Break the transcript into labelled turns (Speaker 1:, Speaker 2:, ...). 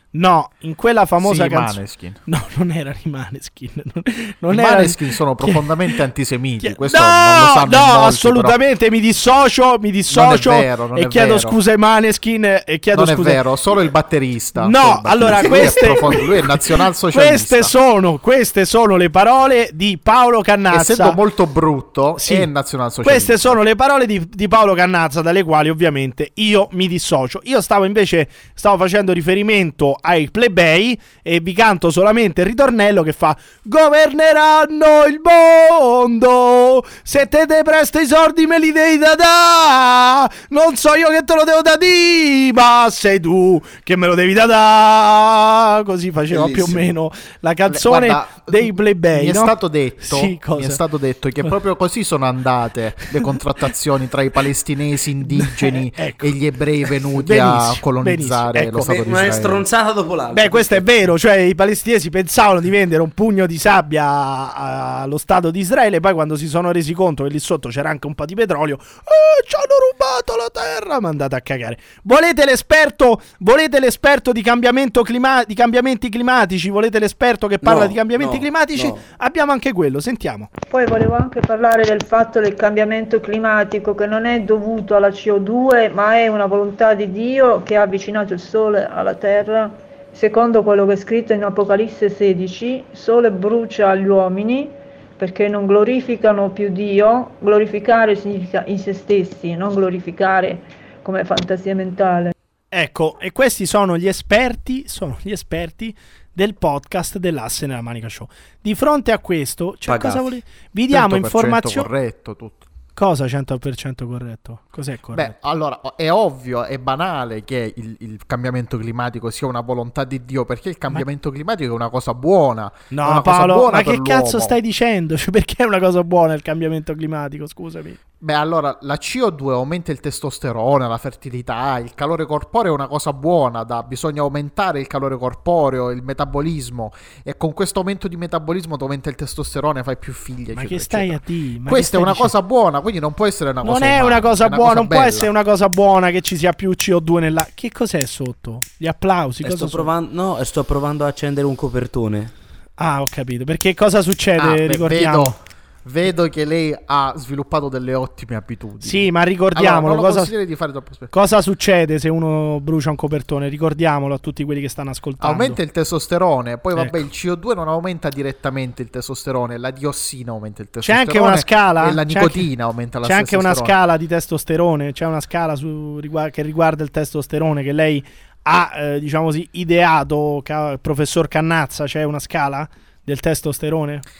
Speaker 1: No, in quella famosa
Speaker 2: Sì, i
Speaker 1: canzone.
Speaker 2: Maneskin.
Speaker 1: No, non era i Maneskin. Non,
Speaker 2: I
Speaker 1: non era-
Speaker 2: Maneskin sono profondamente antisemiti. Questo
Speaker 1: No,
Speaker 2: non lo sanno in
Speaker 1: no,
Speaker 2: molti, però.
Speaker 1: assolutamente mi dissocio, mi dissocio
Speaker 2: vero, non
Speaker 1: e
Speaker 2: è
Speaker 1: chiedo
Speaker 2: vero.
Speaker 1: scusa ai Maneskin e chiedo
Speaker 2: Non è
Speaker 1: scusa.
Speaker 2: vero, solo il batterista.
Speaker 1: No, allora
Speaker 2: lui
Speaker 1: queste
Speaker 2: è, profondo, lui è nazionalsocialista.
Speaker 1: Queste sono, queste sono le parole di Paolo Cannazza.
Speaker 2: Essendo molto brutto,
Speaker 1: Sì.
Speaker 2: è nazionalsocialista.
Speaker 1: Queste sono le parole di, di Paolo Cannazza, dalle quali ovviamente io mi dissocio. Io stavo invece stavo facendo riferimento ai plebei e vi canto solamente il ritornello che fa: Governeranno il mondo. Se te te presto i sordi me li devi da da. Non so io che te lo devo da di, ma sei tu che me lo devi da da. Così faceva più o
Speaker 2: Bellissimo.
Speaker 1: meno la canzone
Speaker 2: Guarda,
Speaker 1: dei plebei.
Speaker 2: Mi è
Speaker 1: no?
Speaker 2: stato detto,
Speaker 1: Sì,
Speaker 2: mi
Speaker 1: cosa?
Speaker 2: è stato detto che proprio così sono andate le contrattazioni tra i palestinesi indigeni e gli ebrei venuti a
Speaker 1: Ecco. Benissimo,
Speaker 2: colonizzare
Speaker 1: benissimo,
Speaker 2: lo
Speaker 1: ecco.
Speaker 2: Stato di
Speaker 3: Una
Speaker 2: Israele.
Speaker 3: stronzata dopo l'altra.
Speaker 1: Beh, questo è vero, cioè i palestinesi pensavano di vendere un pugno di sabbia a- a- allo Stato di Israele, poi quando si sono resi conto che lì sotto c'era anche un po' di petrolio, "Eh, ci hanno rubato la terra, ma andate a cagare. Volete l'esperto, volete l'esperto di, cambiamento clima- di cambiamenti climatici? Volete l'esperto che parla
Speaker 4: No,
Speaker 1: di cambiamenti
Speaker 4: no,
Speaker 1: climatici?
Speaker 4: no.
Speaker 1: Abbiamo anche quello, sentiamo.
Speaker 4: Poi volevo anche parlare del fatto del cambiamento climatico che non è dovuto alla CO2, ma è una volontà di Dio che ha avvicinato il Sole alla Terra. Secondo quello che è scritto in Apocalisse 16, Sole brucia agli uomini perché non glorificano più Dio. Glorificare significa in se stessi, non glorificare come fantasia mentale.
Speaker 1: Ecco, e questi sono gli esperti, sono gli esperti del podcast dell'asse nella manica show. Di fronte a questo, cioè,
Speaker 2: Pagati.
Speaker 1: cosa volete? Vi diamo
Speaker 2: 100%
Speaker 1: informazioni.
Speaker 2: corretto tutto.
Speaker 1: Cosa 100% corretto? Cos'è corretto?
Speaker 2: Beh, allora è ovvio, è banale che il, il cambiamento climatico sia una volontà di Dio, perché il cambiamento climatico è una cosa buona. è
Speaker 1: no,
Speaker 2: una
Speaker 1: Paolo,
Speaker 2: cosa buona
Speaker 1: ma
Speaker 2: per
Speaker 1: che cazzo
Speaker 2: l'uomo.
Speaker 1: stai dicendo? Cioè, perché è una cosa buona il cambiamento climatico? Scusami.
Speaker 2: Beh, allora la CO2 aumenta il testosterone, la fertilità, il calore corporeo è una cosa buona, da- bisogna aumentare il calore corporeo, il metabolismo e con questo aumento di metabolismo ti aumenta il testosterone, fai più figli.
Speaker 1: Ma
Speaker 2: eccetera,
Speaker 1: che stai
Speaker 2: eccetera.
Speaker 1: a dire? Ma che
Speaker 2: Questa
Speaker 1: stai
Speaker 2: è una
Speaker 1: dicendo?
Speaker 2: cosa buona, quindi non può essere una cosa
Speaker 1: Non è
Speaker 2: umana,
Speaker 1: una cosa buona, non può
Speaker 2: bella.
Speaker 1: essere una cosa buona che ci sia più CO2 nella. Che cos'è sotto? Gli applausi?
Speaker 3: E
Speaker 1: Cosa
Speaker 3: sto,
Speaker 1: sono?
Speaker 3: provando, no, e sto provando a accendere un copertone.
Speaker 1: Ah, ho capito. Perché cosa succede?
Speaker 2: Ah, beh,
Speaker 1: Eh, ricordiamo.
Speaker 2: vedo, vedo che lei ha sviluppato delle ottime abitudini.
Speaker 1: Sì, ma
Speaker 2: Allora,
Speaker 1: ricordiamolo.
Speaker 2: non lo
Speaker 1: cosa,
Speaker 2: consiglierei di fare troppo spesso.
Speaker 1: cosa succede se uno brucia un copertone? Ricordiamolo a tutti quelli che stanno ascoltando.
Speaker 2: Aumenta il testosterone, poi vabbè
Speaker 1: Ecco.
Speaker 2: il CO2 non aumenta direttamente il testosterone, la diossina aumenta il
Speaker 1: C'è
Speaker 2: testosterone.
Speaker 1: anche una scala.
Speaker 2: E la
Speaker 1: c'è anche-
Speaker 2: nicotina aumenta la
Speaker 1: C'è anche una
Speaker 2: testosterone.
Speaker 1: scala di testosterone. C'è una scala su- rigua- che riguarda il testosterone che lei ha, eh, diciamo così, ideato, ca- professor Cannazza. C'è una scala del testosterone?